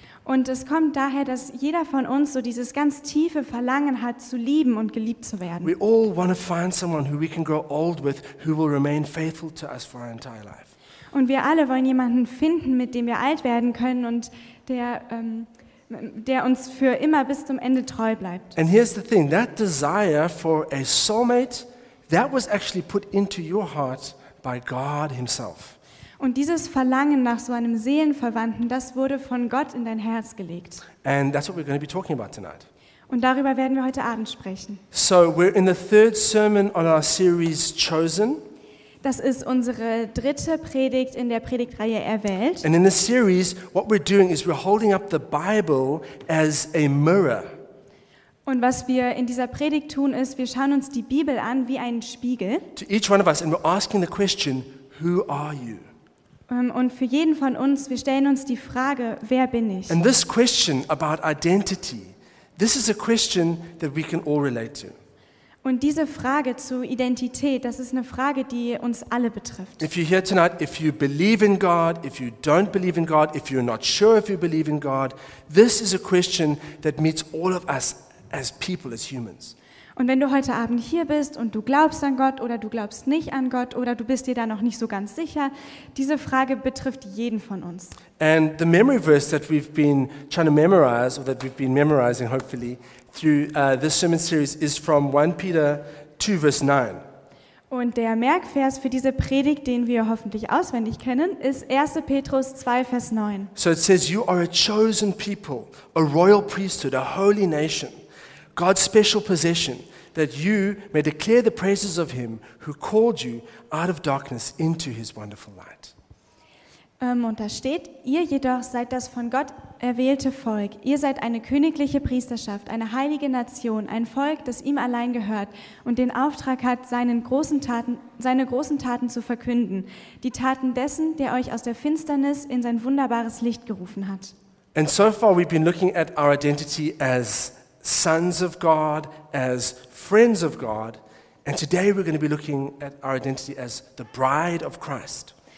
Und es kommt daher, dass jeder von uns so dieses ganz tiefe Verlangen hat, zu lieben und geliebt zu werden. We all want to find someone who we can grow old with who will remain faithful to us for our entire life. Und wir alle wollen jemanden finden, mit dem wir alt werden können und der, ähm, der uns für immer bis zum Ende treu bleibt. And here's the thing that desire for a soulmate, that was actually put into your heart by God Himself. Und dieses Verlangen nach so einem Seelenverwandten, das wurde von Gott in dein Herz gelegt. And that's what we're going to be talking about tonight. Und darüber werden wir heute Abend sprechen. So, we're in the third sermon on our series, Chosen. Das ist unsere dritte Predigt in der Predigtreihe Erwählt. And in this series, what we're doing is we're holding up the Bible as a mirror. Und was wir in dieser Predigt tun, ist, wir schauen uns die Bibel an wie einen Spiegel. to each one of us and we're asking the question, who are you? Ähm, Und für jeden von uns, wir stellen uns die Frage, wer bin ich? And this question about identity, this is a question that we can all relate to. Und diese Frage zu Identität, das ist eine Frage, die uns alle betrifft. If you're here tonight, if you believe in God, if you don't believe in God, if you're not sure if you believe in God, this is a question that meets all of us as people, as humans. Und wenn du heute Abend hier bist und du glaubst an Gott oder du glaubst nicht an Gott oder du bist dir da noch nicht so ganz sicher, diese Frage betrifft jeden von uns. And the memory verse that we've been trying to memorize, or that we've been memorizing hopefully, through uh, this sermon series is from 1 Peter 2, verse 9. Und der Merkvers für diese Predigt, den wir hoffentlich auswendig kennen, ist 1. Petrus 2, Vers 9. So it says, You are a chosen people, a royal priesthood, a holy nation, God's special possession, that you may declare the praises of him who called you out of darkness into his wonderful light. Ähm, Und da steht, ihr jedoch seid das von Gott erwählte Volk. Ihr seid eine königliche Priesterschaft, eine heilige Nation, ein Volk, das ihm allein gehört und den Auftrag hat, seinen großen Taten, seine großen Taten zu verkünden. Die Taten dessen, der euch aus der Finsternis in sein wunderbares Licht gerufen hat. And so far, we've been looking at our identity as sons of God, as friends of God, and today we're going to be looking at our identity as the bride of Christ.